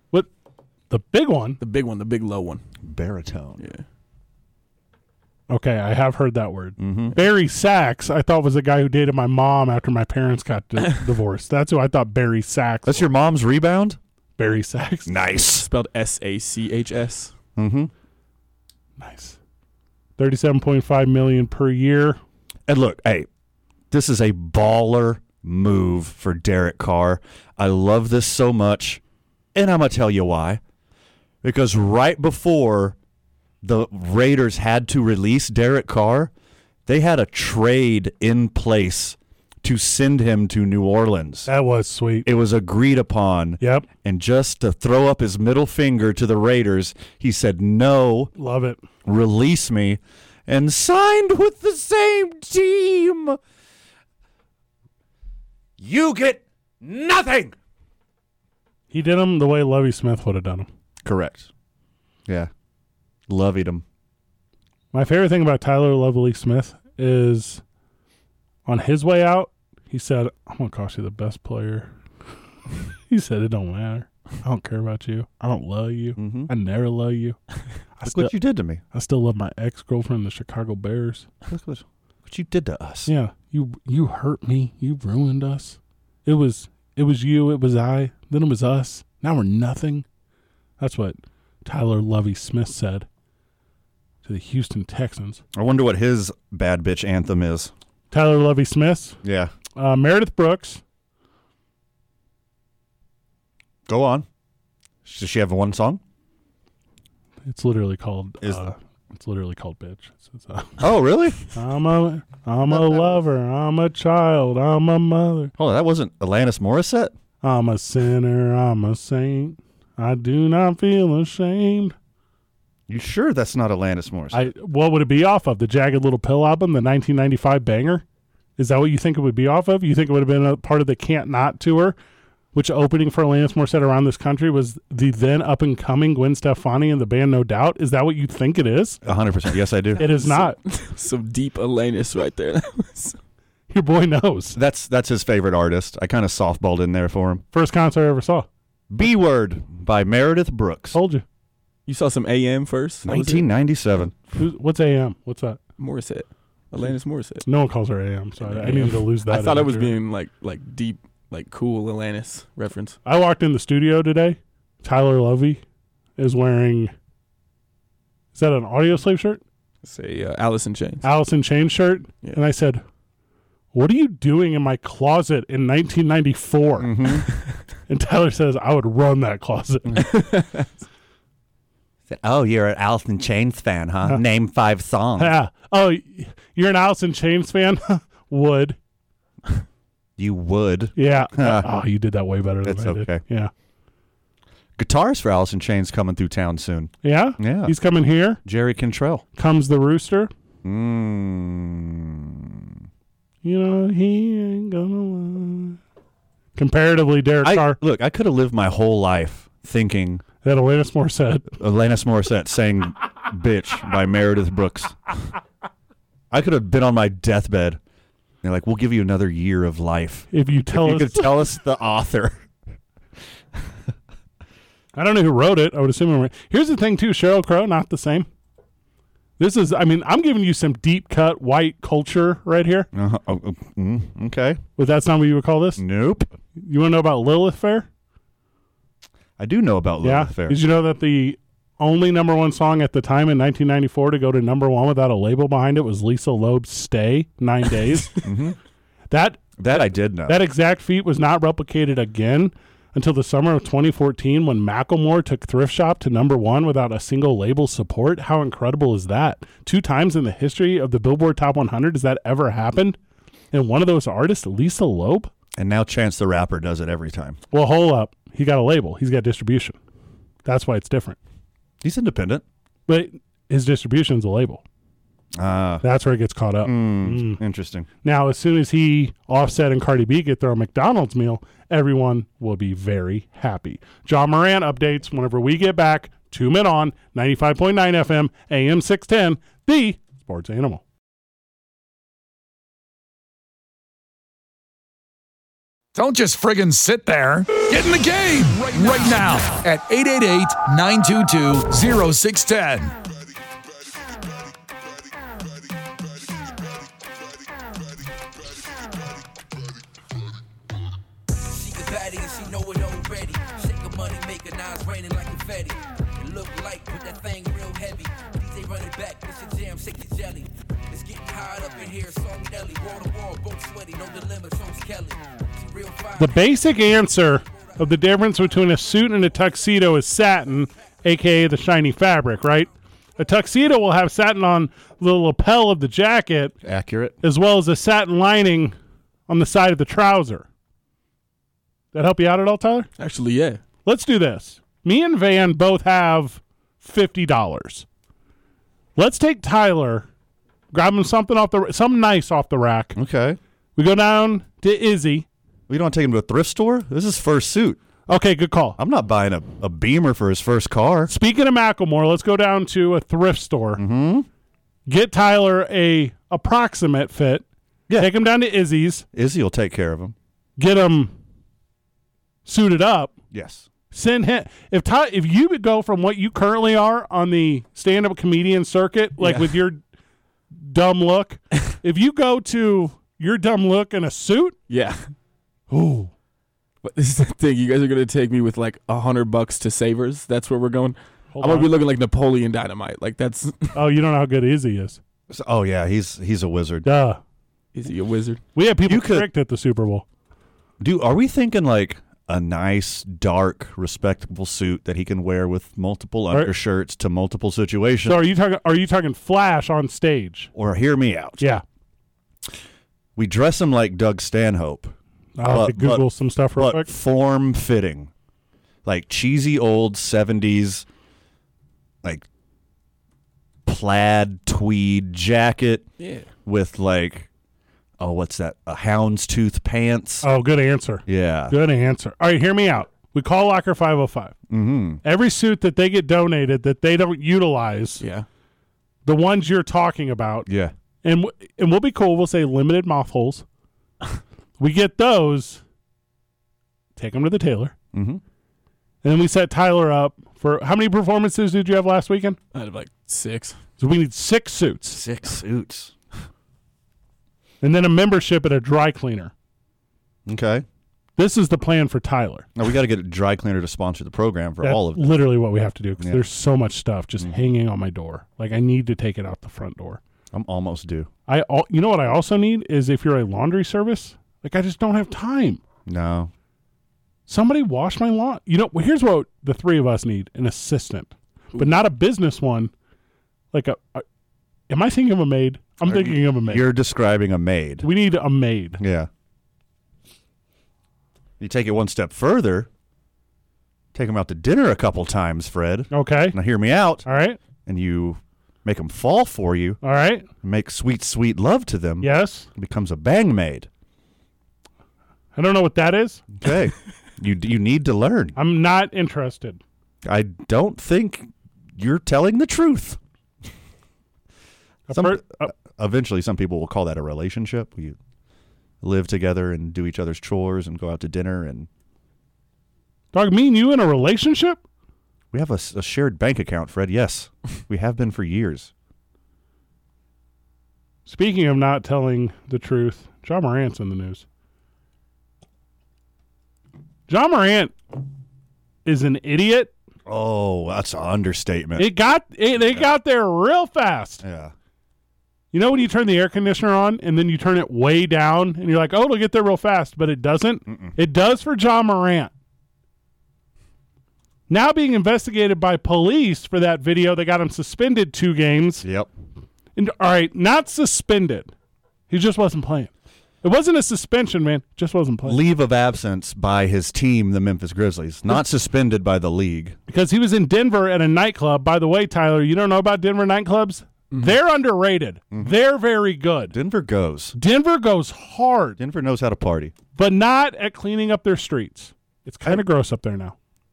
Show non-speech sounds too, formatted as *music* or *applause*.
The big one. The big one, the big low one. Baritone. Yeah. Okay, I have heard that word. Mm-hmm. Barry Sachs. I thought was the guy who dated my mom after my parents got *laughs* di- divorced. That's who I thought Barry Sachs. That's was. your mom's rebound. Barry Sachs. Nice. Spelled S A C H S. Mm-hmm. Nice. Thirty-seven point five million per year. And look, hey, this is a baller move for Derek Carr. I love this so much, and I'm going to tell you why. Because right before the Raiders had to release Derek Carr, they had a trade in place to send him to New Orleans. That was sweet. It was agreed upon. Yep. And just to throw up his middle finger to the Raiders, he said, No, Love it. release me, and signed with the same team. You get nothing. He did them the way Lovey Smith would have done them. Correct. Yeah. Loved him. My favorite thing about Tyler Lovely Smith is on his way out, he said, I'm going to cost you the best player. *laughs* he said, It don't matter. I don't care about you. I don't love you. I never love you. I Look still, what you did to me. I still love my ex girlfriend, the Chicago Bears. Look what, what you did to us. Yeah, you you hurt me. You ruined us. It was it was you. It was I. Then it was us. Now we're nothing. That's what Tyler Lovey Smith said to the Houston Texans. I wonder what his bad bitch anthem is. Tyler Lovey Smith, Yeah. uh, Meredith Brooks. Go on. Does she have one song? It's literally called. Is- uh, it's literally called bitch. It's- it's, uh, Oh, really? I'm a I'm a lover. I'm a child. I'm a mother. Hold on, Oh, that wasn't Alanis Morissette? I'm a sinner. I'm a saint. I do not feel ashamed. You sure that's not Alanis Morissette? I what would it be off of? The Jagged Little Pill album, the 1995 banger? Is that what you think it would be off of? You think it would have been a part of the Can't Not tour, which opening for Alanis Morissette around this country was the then up and coming Gwen Stefani and the band No Doubt? Is that what you think it is? 100%. Yes, I do. It is not. *laughs* Some deep Alanis right there. *laughs* Your boy knows. That's that's his favorite artist. I kind of softballed in there for him. First concert I ever saw. B Word by Meredith Brooks. Told you. you saw some AM first. That was it. 1997. Who's, what's AM? What's that? Morissette, Alanis Morissette. No one calls her AM, so I, I needed to lose that. I thought I was imagery. being like like deep, like cool Alanis reference. I walked in the studio today. Tyler Lovey is wearing. Is that an audio slave shirt? Say uh, Alice in Chains. Allison Chain shirt, Yeah. and I said, "What are you doing in my closet in 1994?" Mm-hmm. *laughs* and Tyler says, "I would run *laughs* that closet." Oh, you're an Alton Chains fan, *laughs* huh? Name five songs. yeah. Oh, y- you're an Allison Chains fan? *laughs* would. You would. Yeah. *laughs* oh, you did that way better than That's I did. okay. Yeah. Guitarist for Allison Chains coming through town soon. Yeah. Yeah. He's coming here. Jerry Cantrell. Comes the rooster. Mm. You know he ain't gonna lie. Comparatively, Derek I, Carr look, I could have lived my whole life thinking that Alanis Moore said. Alanis Morissette sang Bitch by Meredith Brooks. I could have been on my deathbed. and They're like, we'll give you another year of life. If you tell you us, could tell us the author. *laughs* I don't know who wrote it. I would assume. it was- Here's the thing, too. Cheryl Crow, not the same. This is. I mean, I'm giving you some deep cut white culture right here. Uh-huh. Oh, oh, mm, okay. Would that sound what you would call this? Nope. You want to know about Lilith Fair? I do know about Lilith yeah. Fair. Did you know that the only number one song at the time in 1994 to go to number one without a label behind it was Lisa Loeb's "Stay" nine *laughs* days. Mm-hmm. That that I did know. that exact feat was not replicated again until the summer of 2014 when Macklemore took Thrift Shop to number one without a single label support. How incredible is that? Two times in the history of the Billboard Top 100 has that ever happened? And one of those artists, Lisa Loeb? and now Chance the Rapper does it every time. Well, hold up. He got a label, he's got distribution. That's why it's different. He's independent. But his distribution's a label. Ah, hmm. That's where it gets caught up. Mm. interesting. Now, as soon as he, Offset, and Cardi B get their own McDonald's meal, everyone will be very happy. John Moran updates whenever we get back. Two men on 95.9 FM, AM 610, the sports animal. Don't just friggin' sit there. Get in the game right now, at 888-922-0610. She can batty and she know it already. Shake her money, make her nines raining like confetti. It look light, but that thing real heavy. DJ run it back, it's a jam, shake the jelly. It's getting hot Fired up in here, song Nelly. Wall to wall, both sweaty, no dilemma, toast Kelly. She real fine. The basic answer of the difference between a suit and a tuxedo is satin, aka the shiny fabric, right? A tuxedo will have satin on the lapel of the jacket, Accurate. as well as a satin lining on the side of the trouser. That help you out at all, Tyler? Actually, yeah. Let's do this. Me and Van both have fifty dollars. Let's take Tyler, grab him something off the some nice off the rack. Okay. We go down to Izzy. We don't take him to a thrift store. This is his first suit. Okay, good call. I'm not buying a, a Beamer for his first car. Speaking of Macklemore, let's go down to a thrift store. Mm-hmm. Get Tyler a approximate fit. Yeah. Take him down to Izzy's. Izzy will take care of him. Get him suited up. Yes. Send him if Ty, if you would go from what you currently are on the stand up comedian circuit, like with your *laughs* dumb look, if you go to your dumb look in a suit, Yeah. *laughs* ooh, But this is the thing. You guys are gonna take me with like a hundred bucks to Savers. That's where we're going. I'm gonna on. be looking like Napoleon Dynamite. Like that's *laughs* oh, you don't know how good Izzy is. So- oh yeah, he's he's a wizard. Duh. is he a wizard? We had people You could- tricked at the Super Bowl. Do are we thinking like a nice, dark, respectable suit that he can wear with multiple right. undershirts to multiple situations? So are you talking? Are you talking Flash on stage? Or hear me out. Yeah. We dress him like Doug Stanhope, I'll have to But- Google but- some stuff real but quick. form fitting, like cheesy old '70s, like plaid tweed jacket Yeah. with like, oh, what's that? A houndstooth pants. Oh, good answer. yeah. Good answer. All right, hear me out. We call Locker 505. Mm-hmm. Every suit that they get donated that they don't utilize, Yeah. the ones you're talking about, Yeah. and w- and we'll be cool. We'll say limited moth holes. we get those. Take them to the tailor, mm-hmm. and then we set Tyler up for how many performances did you have last weekend? Out of like six. So we need six suits, Six suits. and then a membership at a dry cleaner. Okay. This is the plan for Tyler. Now we got to get a dry cleaner to sponsor the program for That's all of it. literally what we have to do because Yeah. Mm-hmm. there's so much stuff just hanging on my door. Like I need to take it out the front door. I'm almost due. I all, you know what I also need is if you're a laundry service, like I just don't have time. No. Somebody wash my lawn. You know, well, here's what the three of us need: an assistant, but not a business one. Like a, a am I thinking of a maid? I'm thinking of a maid. You're describing a maid. we need a maid. Yeah. You take it one step further. Take him out to dinner a couple times, Fred. Okay. Now hear me out. All right. And you make them fall for you. All right. Make sweet, sweet love to them. Yes. It becomes a bang maid. I don't know what that is. Okay. you you need to learn. I'm not interested. I don't think you're telling the truth. A Some- per- a- eventually some people will call that a relationship. We live together and do each other's chores and go out to dinner and dog, me and you in a relationship? we have a, s- a shared bank account, Fred. Yes, we have been for years. Speaking of not telling the truth, John Morant's in the news. John Morant is an idiot. Oh, that's an understatement. It got it, it got there real fast. yeah. You know when you turn the air conditioner on and then you turn it way down and you're like, "Oh, it'll get there real fast," but it doesn't. It does for John Morant. Now being investigated by police for that video that got him suspended two games. Yep. And all right, not suspended. He just wasn't playing. It wasn't a suspension, man. Just wasn't playing Leave of absence by his team, the Memphis Grizzlies, not suspended by the league. because he was in Denver at a nightclub. By the way, Tyler, you don't know about Denver nightclubs? They're underrated. They're very good. Denver goes. Denver goes hard, Denver knows how to party. but not at cleaning up their streets. It's kind of gross up there now.